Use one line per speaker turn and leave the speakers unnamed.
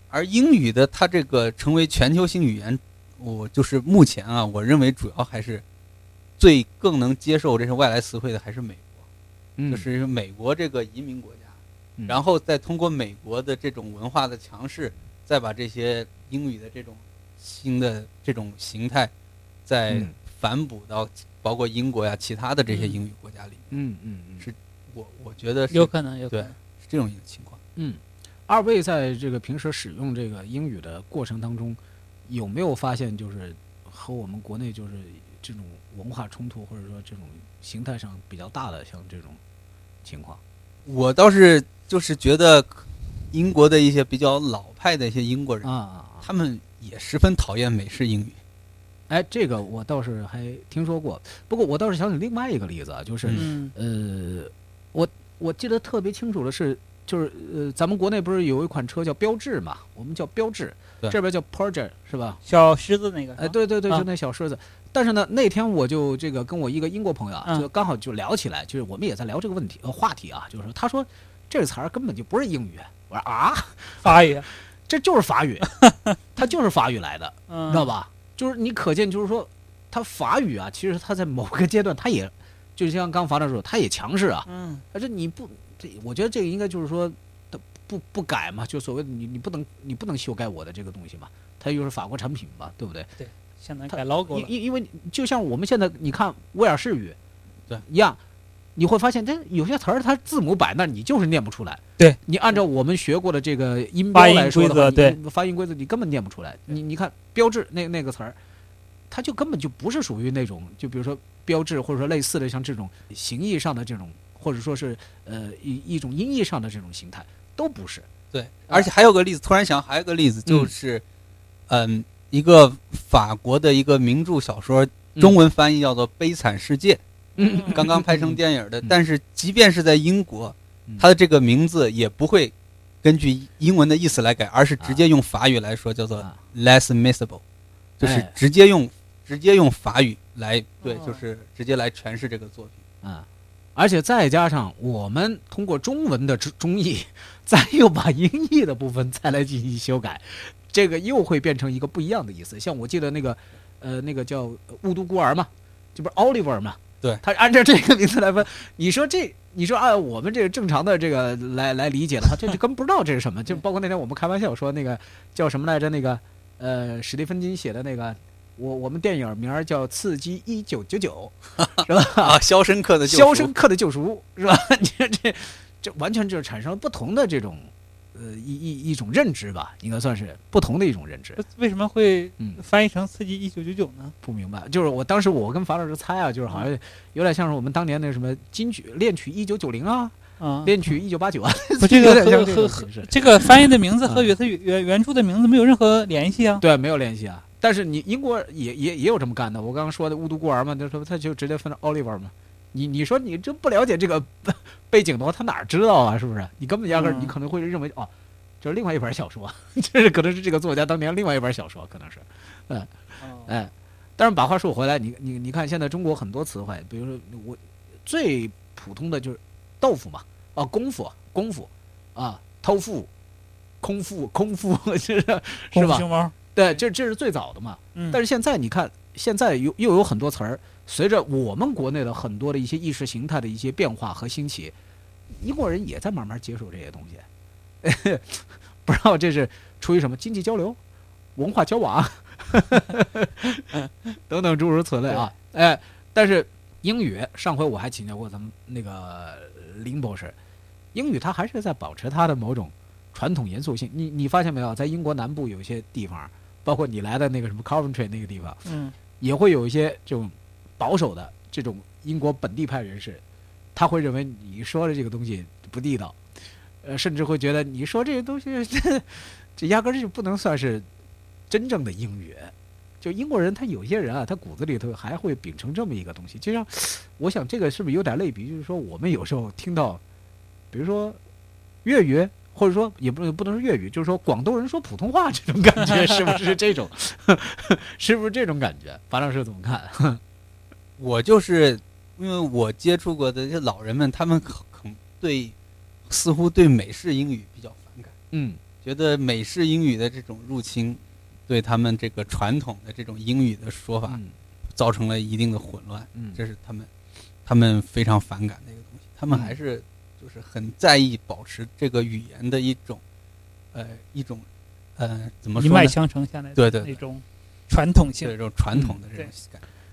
而英语的它这个成为全球性语言，我就是目前啊，我认为主要还是最更能接受这些外来词汇的还是美国，
嗯，
就是美国这个移民国家，
嗯
然后再通过美国的这种文化的强势，再把这些英语的这种新的这种形态，再
嗯
反哺到包括英国呀、其他的这些英语国家里面。
嗯嗯嗯
是我我觉得是
有可能有可
对
能。
是这种一个情况。
嗯，二位在这个平时使用这个英语的过程当中，有没有发现就是和我们国内就是这种文化冲突或者说这种形态上比较大的像这种情况？
我倒是就是觉得英国的一些比较老派的一些英国人，
啊啊啊！
他们也十分讨厌美式英语。
哎，这个我倒是还听说过，不过我倒是想起另外一个例子啊，就是、
嗯，
呃，我我记得特别清楚的是，就是呃，咱们国内不是有一款车叫标致嘛，我们叫标致，
对
这边叫 Porter 是吧？
小狮子那个，
哎，，对对对，
啊
就那小狮子。但是呢，那天我就这个跟我一个英国朋友啊，
嗯
就刚好就聊起来，就是我们也在聊这个问题呃话题啊，就是说他说这个词儿根本就不是英语，我说啊，
法语，
这就是法 语，它就是法语来的。
嗯，
你知道？吧？就是你可见，就是说，他法语啊，其实他在某个阶段，他也就像刚发的时候，他也强势啊。
嗯，
但是你不，这我觉得这个应该就是说，他不不改嘛，就所谓的你你不能你不能修改我的这个东西嘛，它又是法国产品嘛，对不对？
相当于
他
改 logo
因
了，
因因为你就像我们现在你看威尔士语，
对
一样，你会发现这有些词儿它字母摆那儿，你就是念不出来。
对
你按照我们学过的这个音标
发音
来说的话，
规则对
你发音规则你根本念不出来。你你看标志那那个词儿，它就根本就不是属于那种，就比如说标志或者说类似的像这种形义上的这种，或者说是呃一一种音义上的这种形态，都不是。
对，而且还有个例子，突然想还有个例子，就是嗯一个法国的一个名著小说，中文翻译叫做《悲惨世界》，
嗯
刚刚拍成电影的。
嗯
但是即便是在英国，
嗯
它的这个名字也不会根据英文的意思来改，而是直接用法语来说，叫做
啊
less missable，就是
哎
直接用直接用法语来对，
哦
就是直接来诠释这个作品。
啊，而且再加上我们通过中文的中中译，再又把英译的部分再来进行修改，这个又会变成一个不一样的意思。像我记得那个，呃，那个叫《呃雾都孤儿》嘛，这不是 Oliver 嘛？
对
他按照这个名字来分，你说这，你说按我们这个正常的这个来来理解的话，这就根本不知道这是什么。就包括那天我们开玩笑说那个叫什么来着？那个呃，史蒂芬金写的那个，我我们电影名儿叫《刺激一九九九》，是吧？
啊，《肖申克的救赎
肖申克的救赎》是 吧？这这这完全就是产生了不同的这种呃一一一种认知吧，应该算是不同的一种认知。
为什么会
嗯
翻译成刺激一九九九呢？
不明白，就是我当时我跟樊老师猜啊，就是
嗯
好像有点像是我们当年那什么金曲恋曲一九九零啊，
啊，
恋曲一九八九啊，
不这个
有点像
和
这种
和
形式。
这个翻译的名字
啊
和原它原原著的名字没有任何联系啊。
对，没有联系啊。但是你英国也也也有这么干的，我刚刚说的巫毒孤儿嘛，他说他就直接分成 Oliver 嘛。你你说你这不了解这个 背景的话，他哪知道啊？是不是？你根本压根儿
嗯
你可能会认为、哦，这是另外一本小说， 这是可能是这个作家当年另外一本小说，可能是。
哦
哎，但是把话说回来，你你你看，现在中国很多词汇，比如说我最普通的就是豆腐嘛，啊，功夫，功夫，啊，偷富，空腹，空腹， 是是
功夫
吧？
熊猫，
对，这这是最早的嘛。
嗯，
但是现在你看，现在又又有很多词儿，随着我们国内的很多的一些意识形态的一些变化和兴起，英国人也在慢慢接受这些东西。 不知道这是出于什么经济交流、文化交往啊等等诸如此类啊。哎，但是英语上回我还请教过咱们那个林博士，英语它还是在保持它的某种传统严肃性。你你发现没有，在英国南部有一些地方，包括你来的那个什么 Coventry 那个地方，
嗯，
也会有一些这种保守的这种英国本地派人士，他会认为你说的这个东西不地道，呃，甚至会觉得你说这些东西， 这这压根儿就不能算是真正的英语。就英国人，他有些人啊，他骨子里头还会秉承这么一个东西。就像，我想这个是不是有点类比？就是说，我们有时候听到，比如说粤语，或者说也不不能说粤语，就是说广东人说普通话这种感觉，是不是这种？是不是这种感觉？樊老师怎么看？
我就是因为我接触过的这些老人们，他们可可对似乎对美式英语比较反感，
嗯
觉得美式英语的这种入侵，对他们这个传统的这种英语的说法
嗯
造成了一定的混乱，
嗯，
这是他们他们非常反感的一个东西。他们
嗯
还是就是很在意保持这个语言的一种呃一种呃怎么
一
说
脉
呢？
相承下来的
对对对
那种传统
这
嗯
性。
种传统的这种
嗯
感觉。